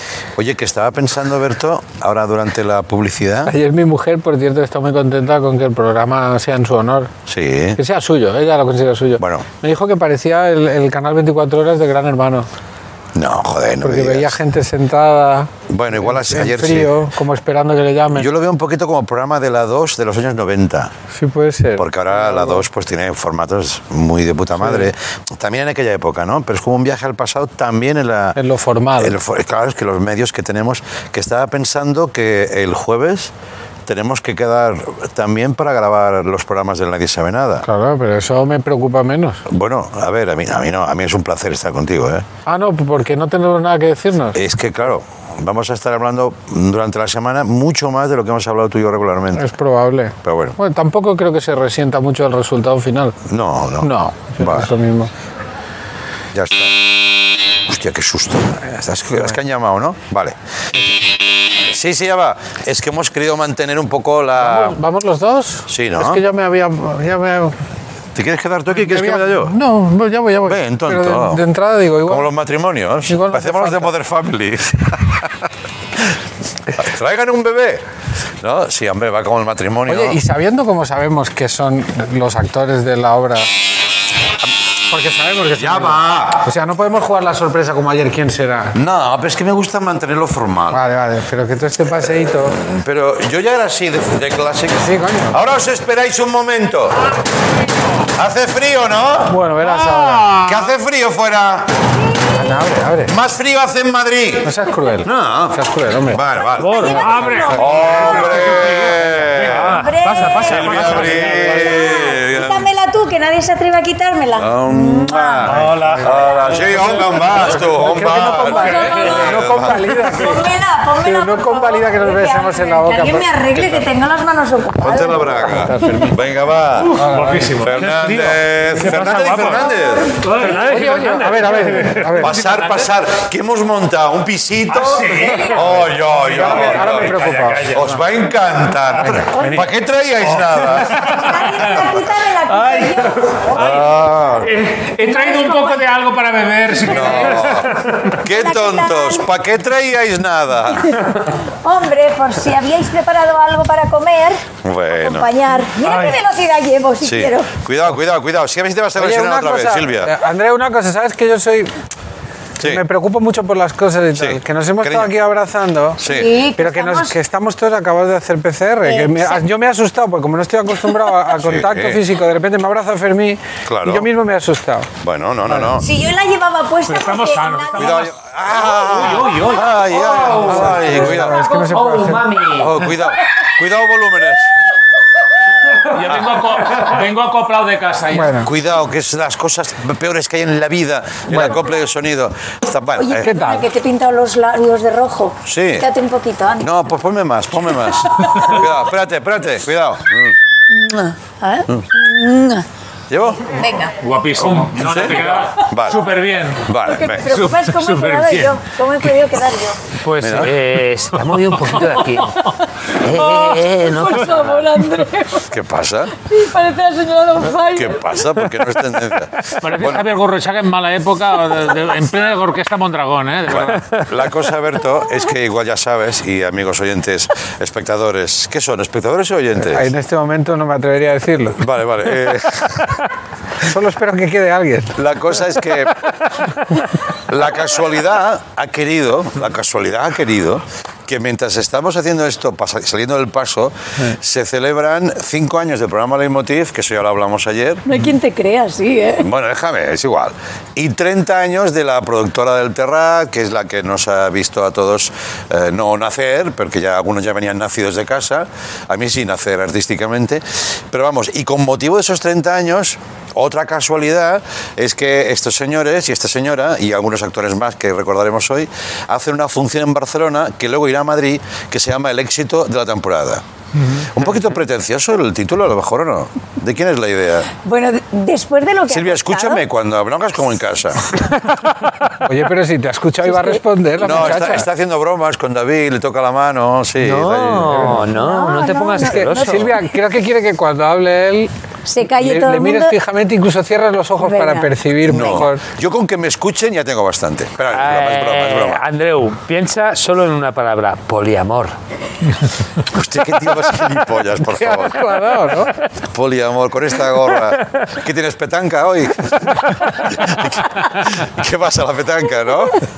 Oye, que estaba pensando, Berto, ahora durante la publicidad. Ayer mi mujer, por cierto, está muy contenta con que el programa sea en su honor. Sí. Que sea suyo, ella lo considera suyo. Bueno. Me dijo que parecía el, el canal 24 horas de Gran Hermano, No, joder, no me porque digas. veía gente sentada, Bueno, igual así, en ayer frío, como esperando que le sí. llamen. Yo lo veo un poquito como programa de la 2 de los años 90, Sí puede ser. porque ahora la 2 pues tiene formatos muy de puta madre. También en aquella época, ¿no? Pero es como un viaje al pasado también en la... En lo formal. en lo for- claro, es que los medios que tenemos, que estaba pensando que el jueves tenemos que quedar también para grabar los programas de Nadie Sabe Nada. Claro, pero eso me preocupa menos. Bueno, a ver, a mí, a mí no, a mí es un placer estar contigo, ¿eh? Ah, no, porque no tenemos nada que decirnos. Es que, claro, vamos a estar hablando durante la semana mucho más de lo que hemos hablado tú y yo regularmente. Es probable. Pero bueno. Bueno, tampoco creo que se resienta mucho el resultado final. No, no. No, Vale, es lo mismo. ya está. Hostia, qué susto. Las que, las que han llamado, ¿no? Vale. Sí, sí, ya va. Es que hemos querido mantener un poco la... ¿Vamos, vamos los dos? Sí, ¿no? Es que ya me había... Ya me, ¿Te quieres quedar tú aquí? ¿Quieres que había- vaya yo? No, no, ya voy, ya voy. Ven, Pero tonto. de, de entrada digo, igual... Como los matrimonios. Igual no hace Parecemos los de falta. Mother Family. Traigan un bebé. ¿No? Sí, hombre, va como el matrimonio. Oye, y sabiendo cómo sabemos que son los actores de la obra. Porque sabemos que son Ya ellos. va. O sea, no podemos jugar la sorpresa como ayer, ¿quién será? No, pero es que me gusta mantenerlo formal. Vale, vale, pero que todo este paseíto. Pero yo ya era así de, de clásico. Sí, coño. Ahora os esperáis un momento. Hace frío, ¿no? Ah, Bueno, verás ahora. Que hace frío fuera. Ana, abre, abre. Más frío hace en Madrid. No seas cruel. No. No seas cruel, hombre. Vale, vale. abre. ¡Hombre! Hombre, Pasa, pasa, Silvia pasa. Abril. Quítamela tú, que nadie se atreve a quitármela. Hola. Hola. Sí, hombre, vas tú, hombre. Creo que no convalida. No convalida. que- Pónmela, pónmela. Pero no por favor. convalida que nos besemos en la boca, Que alguien me por- arregle que tenga las manos ocupadas. Ponte la Ah, braga. Venga, va. Fernández. Fernández y Fernández. Oye, oye, a ver, a ver. A ver. Pasar, pasar. ¿Qué hemos montado? ¿Un pisito? Oh, yo, yo. Ah, Ahora me preocupa. Os va a encantar. ¿Para qué traíais nada? Nadie me la quita, me la quito yo. Ah, Eh, he traído un poco de algo para beber. si queréis. no. ¡Qué tontos! ¿Para qué traíais nada? Hombre, por si habíais preparado algo para comer, Bueno. acompañar. Mira qué velocidad llevo, si Sí. quiero. Cuidado, cuidado, cuidado. Si a veces te vas a Oye, lesionar una otra cosa, vez, Silvia. eh, Andrea, una cosa, ¿sabes que yo soy... Sí. Me preocupo mucho por las cosas y Sí. tal. Que nos hemos Cariño. estado aquí abrazando. Sí. Pero que, nos, estamos- que estamos todos acabados de hacer PCR. que me- Exacto. yo me he asustado, porque como no estoy acostumbrado a, a contacto Sí. físico, de repente me abraza Fermín Claro. y yo mismo me he asustado. Bueno, no, no, no. Si yo la llevaba puesta... Pero estamos porque sanos, nadie- Cuidado. ¡Ah! Uy, Oh, uy, uy. Ay, ay, ay, cuidado. Es que no se puede hacer. Oh, cuidado. Cuidado volúmenes. Yo vengo, aco- vengo acoplado de casa. y- Bueno, Cuidado, que es las cosas peores que hay en la vida. El acople de sonido. Está, bueno, Oye, eh, ¿qué tal? que te he pintado los labios de rojo. Sí. Quítate un poquito, anda. No, pues ponme más, ponme más. cuidado, espérate, espérate, cuidado. Mm. ¿Eh? ¿Llevo? Venga. Guapísimo. No, no, ¿Sí? te queda Vale. súper bien. Vale, Lo que me venga. preocupa es cómo he Súper quedado bien. yo. ¿Cómo he podido quedar yo? Pues Mira. eh, se te ha movido un poquito de aquí. Eh, eh, eh, no pasa nada. ¿Qué pasa? Parece la señora Don ¿Qué pasa? Porque no es tendencia. Parece Bueno. Javier Gorrochaga en mala época, o de- de- en plena orquesta Mondragón, ¿eh? De verdad. La cosa, Berto, es que igual ya sabes, y amigos oyentes, espectadores, ¿qué son? ¿Espectadores o en oyentes? este momento no me atrevería a decirlo. Vale, vale. eh, Solo espero que quede alguien. la cosa es que la casualidad ha querido, la casualidad ha querido que mientras estamos haciendo esto, pasa- saliendo del paso, se celebran cinco años del programa Leitmotiv, que eso ya lo hablamos ayer, No hay quien te crea, sí, ¿eh? Bueno, déjame, es igual. Y 30 años de la productora del Terrat, que es la que nos ha visto a todos eh, no nacer, porque ya algunos ya venían nacidos de casa, a mí sí nacer artísticamente. Pero vamos, y con motivo de esos 30 años, otra casualidad es que estos señores y esta señora, y algunos actores más que recordaremos hoy, hacen una función en Barcelona que luego irá a Madrid, que se llama El éxito de la temporada. Un poquito pretencioso el título, a lo mejor o no. ¿De quién es la idea? Bueno, de- después de lo que. Silvia, has contado- escúchame, cuando broncas como en casa. Oye, pero si te ha escuchado y va a responder la No, muchacha. está, está haciendo bromas con David, le toca la mano, sí. No, no, no te pongas Es que, celoso. Silvia, creo que quiere que cuando hable él Se calle le, todo le el mires mundo. fijamente, incluso cierres los ojos Venga. para percibir No, mejor. yo con que me escuchen ya tengo bastante. Espera, es broma, es broma, es Eh, broma. Andreu, piensa solo en una palabra, poliamor. Hostia, qué tío más gilipollas, por Qué favor. asco ha dado, ¿no? Poliamor, con esta gorra. ¿Qué tienes, petanca hoy? ¿Qué pasa, la petanca, no?